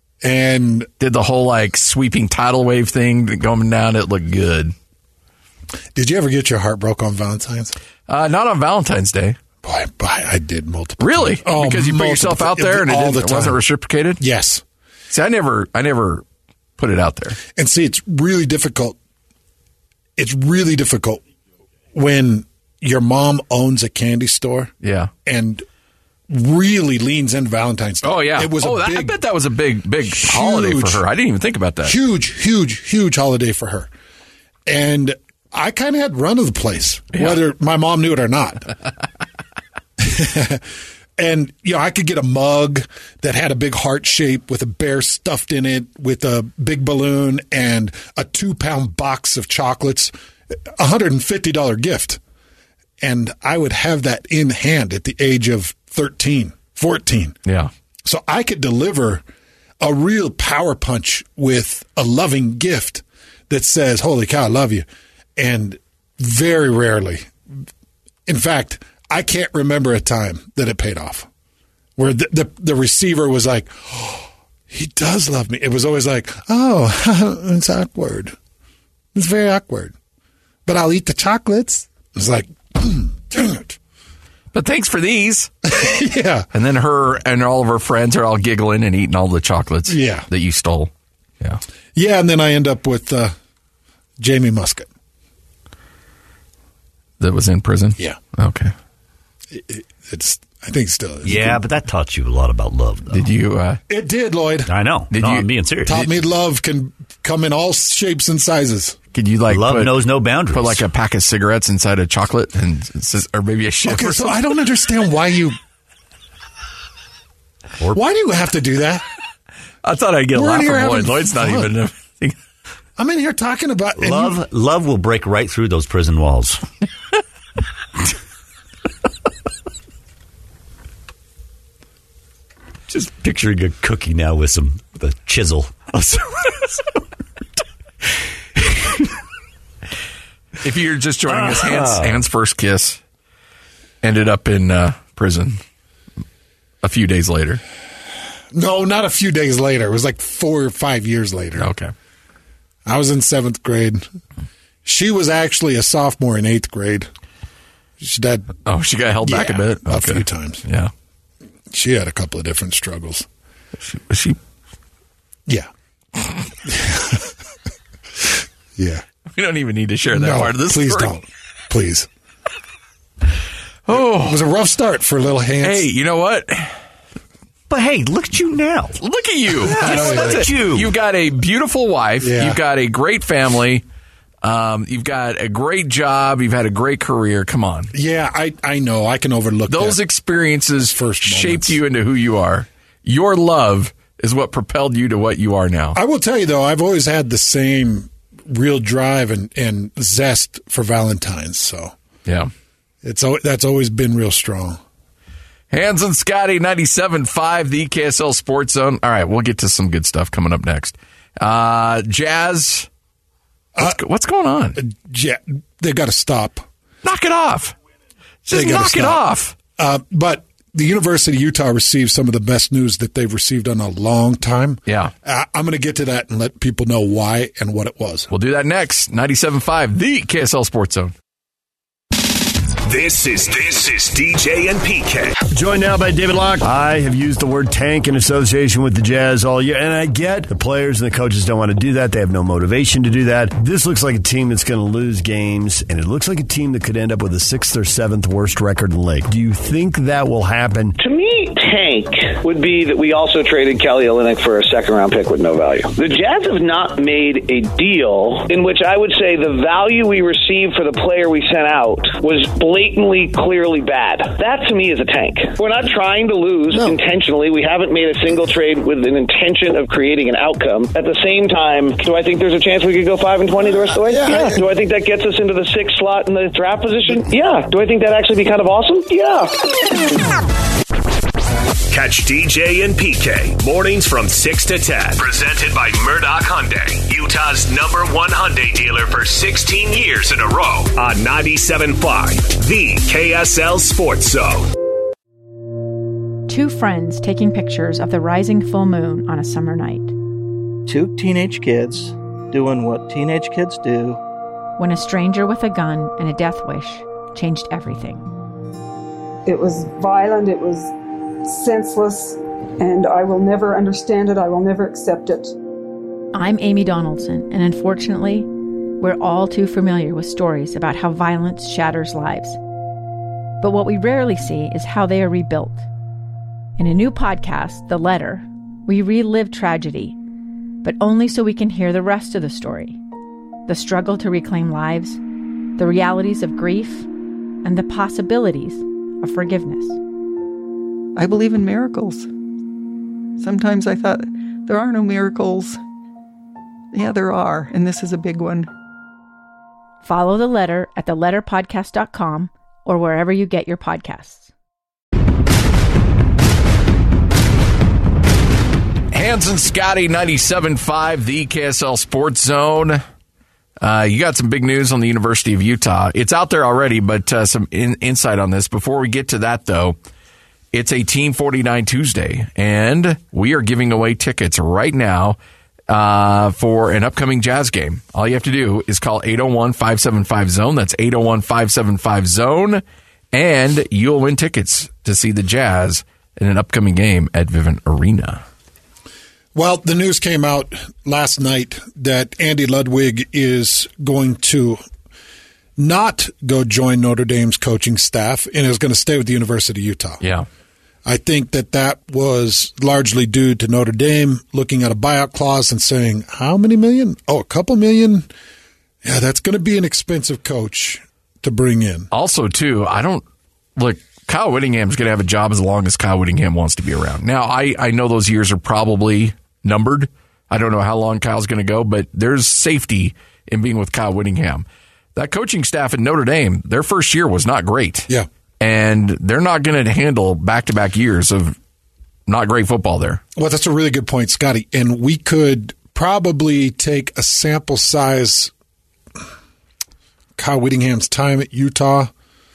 and did the whole like sweeping tidal wave thing going down. It looked good. did you ever get your heart broke on Valentine's? Uh, not on Valentine's Day, Boy, boy I did multiple. really, times. Oh, because you put multiple yourself times. out there and it, All didn't, the it wasn't time. reciprocated. Yes, See, I never, I never put it out there. and see, it's really difficult. It's really difficult when your mom owns a candy store Yeah. and really leans into Valentine's. Day. Oh yeah. it was Oh, a that- big I bet that was a big, big holiday for huge- her. I didn't even think about that. huge, huge, huge holiday for her. And I kind of had run of the place, whether my mom knew it or not. and you know, I could get a mug that had a big heart shape with a bear stuffed in it, with a big balloon and a two pound box of chocolates, a hundred and fifty dollar gift. And I would have that in hand at the age of 13, 14. Yeah. So I could deliver a real power punch with a loving gift that says, Holy cow, I love you. And very rarely, in fact, I can't remember a time that it paid off where the, the, the receiver was like, oh, He does love me. It was always like, Oh, it's awkward. It's very awkward. But I'll eat the chocolates. It's like, damn it. But thanks for these. yeah. And then her and all of her friends are all giggling and eating all the chocolates Yeah. that you stole. Yeah. Yeah, and then I end up with uh, Jamie Muscat. That was in prison? Yeah. Okay. It, it, it's, I think, still is. Yeah, but that taught you a lot about love, though. Did you? Uh, It did, Lloyd. I know. Did no, you- I'm being serious. Taught me love can come in all shapes and sizes. Could you like love put, knows no boundaries. put like a pack of cigarettes inside a chocolate and s- or maybe a ship Okay, or so something? I don't understand why you. Or- why do you have to do that? I thought I'd get a We're laugh in here from Lloyd. having Lloyd's not fun. even. I'm in here talking about and you- love, love will break right through those prison walls. Just picturing a cookie now with some with a chisel. If you're just joining us, Hans, Hans' first kiss ended up in uh, prison a few days later. No, not a few days later. It was like four or five years later. Okay. I was in seventh grade. She was actually a sophomore in eighth grade. She had Oh, she got held back a Yeah, bit. a Okay. few times. Yeah. She had a couple of different struggles. She, she Yeah. yeah. we don't even need to share that part of this. please story. don't. Please. It Oh, was a rough start for little hands. hey, you know what? But hey, look at you now. Look at you. You know, look that's at it. you. You've got a beautiful wife. Yeah. You've got a great family. Um, you've got a great job. You've had a great career. Come on. Yeah, I, I know. I can overlook Those that. experiences First shaped moments. you into who you are. Your love is what propelled you to what you are now. I will tell you though, I've always had the same real drive and, and zest for Valentine's. So Yeah. it's al- that's always been real strong. Hands and Scotty, 97.5, the KSL Sports Zone. All right, we'll get to some good stuff coming up next. Uh, Jazz, what's, go- what's going on? Yeah, they got to stop. Knock it off. Just gotta knock it stop. off. Uh, but the University of Utah received some of the best news that they've received in a long time. Yeah. Uh, I'm going to get to that and let people know why and what it was. We'll do that next. 97.5, the KSL Sports Zone. This is this is DJ and PK. Joined now by David Locke. I have used the word tank in association with the Jazz all year, and I get the players and the coaches don't want to do that. They have no motivation to do that. This looks like a team that's going to lose games, and it looks like a team that could end up with a sixth or seventh worst record in the league. Do you think that will happen? To me, tank would be that we also traded Kelly Olynyk for a second round pick with no value. The Jazz have not made a deal in which I would say the value we received for the player we sent out was blatantly, clearly bad. That to me is a tank. We're not trying to lose intentionally. We haven't made a single trade with an intention of creating an outcome. At the same time, do I think there's a chance we could go five and twenty the rest of the way? Yeah. Do I think that gets us into the sixth slot in the draft position? Yeah. Do I think that actually be kind of awesome? Yeah. Catch DJ and PK mornings from 6 to 10. Presented by Murdoch Hyundai, Utah's number one Hyundai dealer for 16 years in a row on 97.5, the KSL Sports Zone. Two friends taking pictures of the rising full moon on a summer night. Two teenage kids doing what teenage kids do. when a stranger with a gun and a death wish changed everything. It was violent, it was senseless, and I will never understand it. I will never accept it. I'm Amy Donaldson, and unfortunately, we're all too familiar with stories about how violence shatters lives. But what we rarely see is how they are rebuilt. In a new podcast, The Letter, we relive tragedy, but only so we can hear the rest of the story the struggle to reclaim lives, the realities of grief, and the possibilities of forgiveness. I believe in miracles. Sometimes I thought there are no miracles. Yeah, there are, and this is a big one. Follow the letter at theletterpodcast.com or wherever you get your podcasts. Hands and Scotty, 97.5, the KSL Sports Zone. Uh, you got some big news on the University of Utah. It's out there already, but uh, some in- insight on this. Before we get to that, though, it's a Team 49 Tuesday, and we are giving away tickets right now uh, for an upcoming Jazz game. All you have to do is call 801 575 Zone. That's 801 575 Zone. And you'll win tickets to see the Jazz in an upcoming game at Vivint Arena. Well, the news came out last night that Andy Ludwig is going to not go join Notre Dame's coaching staff and is going to stay with the University of Utah. Yeah. I think that that was largely due to Notre Dame looking at a buyout clause and saying, how many million? Oh, a couple million? Yeah, that's going to be an expensive coach to bring in. Also, too, I don't look. Kyle Whittingham's going to have a job as long as Kyle Whittingham wants to be around. Now, I I know those years are probably numbered. I don't know how long Kyle's going to go, but there's safety in being with Kyle Whittingham. That coaching staff at Notre Dame, their first year was not great. Yeah. And they're not going to handle back to back years of not great football there. Well, that's a really good point, Scotty. And we could probably take a sample size Kyle Whittingham's time at Utah.